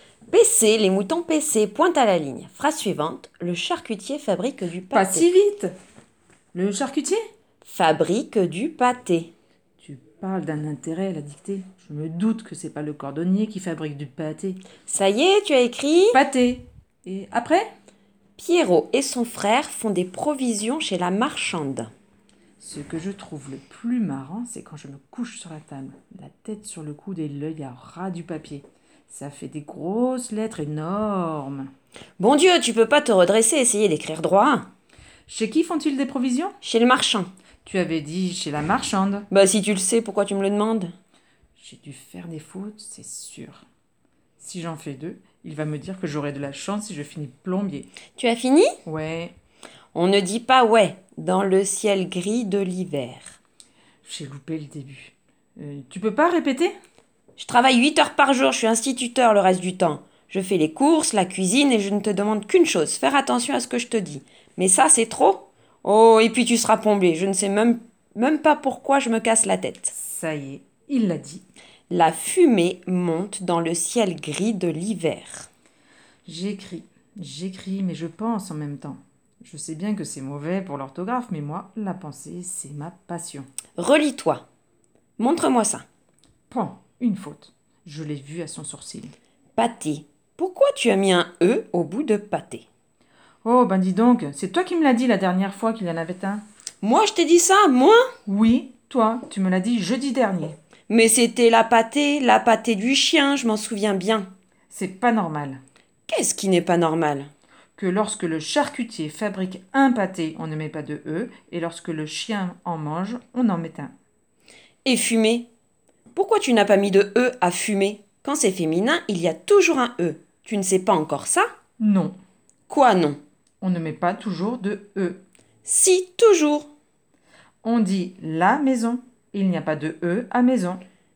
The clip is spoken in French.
PC, les moutons PC, pointe à la ligne. Phrase suivante, le charcutier fabrique du Pas pâté. si vite Le charcutier Fabrique du pâté. Tu parles d'un intérêt à la dictée. Je me doute que c'est pas le cordonnier qui fabrique du pâté. Ça y est, tu as écrit Pâté Et après Pierrot et son frère font des provisions chez la marchande. Ce que je trouve le plus marrant, c'est quand je me couche sur la table, la tête sur le coude et l'œil à ras du papier. Ça fait des grosses lettres énormes. Bon Dieu, tu peux pas te redresser, essayer d'écrire droit. Chez qui font-ils des provisions Chez le marchand. Tu avais dit chez la marchande. Bah si tu le sais, pourquoi tu me le demandes J'ai dû faire des fautes, c'est sûr. Si j'en fais deux, il va me dire que j'aurai de la chance si je finis plombier. Tu as fini Ouais, On ne dit pas ouais dans le ciel gris de l'hiver. j'ai loupé le début. Euh, tu peux pas répéter Je travaille 8 heures par jour, je suis instituteur le reste du temps. Je fais les courses, la cuisine et je ne te demande qu'une chose, faire attention à ce que je te dis. Mais ça, c'est trop Oh, et puis tu seras plombé, je ne sais même, même pas pourquoi je me casse la tête. Ça y est, il l'a dit. La fumée monte dans le ciel gris de l'hiver. J'écris, j'écris, mais je pense en même temps. Je sais bien que c'est mauvais pour l'orthographe, mais moi, la pensée, c'est ma passion. Relis-toi. Montre-moi ça. Pan, une faute. Je l'ai vu à son sourcil. Pâté. Pourquoi tu as mis un E au bout de pâté Oh, ben dis donc, c'est toi qui me l'as dit la dernière fois qu'il y en avait un. Moi, je t'ai dit ça, moi Oui, toi, tu me l'as dit jeudi dernier. Mais c'était la pâtée, la pâtée du chien, je m'en souviens bien. C'est pas normal. Qu'est-ce qui n'est pas normal que lorsque le charcutier fabrique un pâté, on ne met pas de E, et lorsque le chien en mange, on en met un. Et fumer Pourquoi tu n'as pas mis de E à fumer Quand c'est féminin, il y a toujours un E. Tu ne sais pas encore ça Non, Quoi non on ne met pas toujours de E. Si, toujours. On dit la maison. Il n'y a pas de E à maison.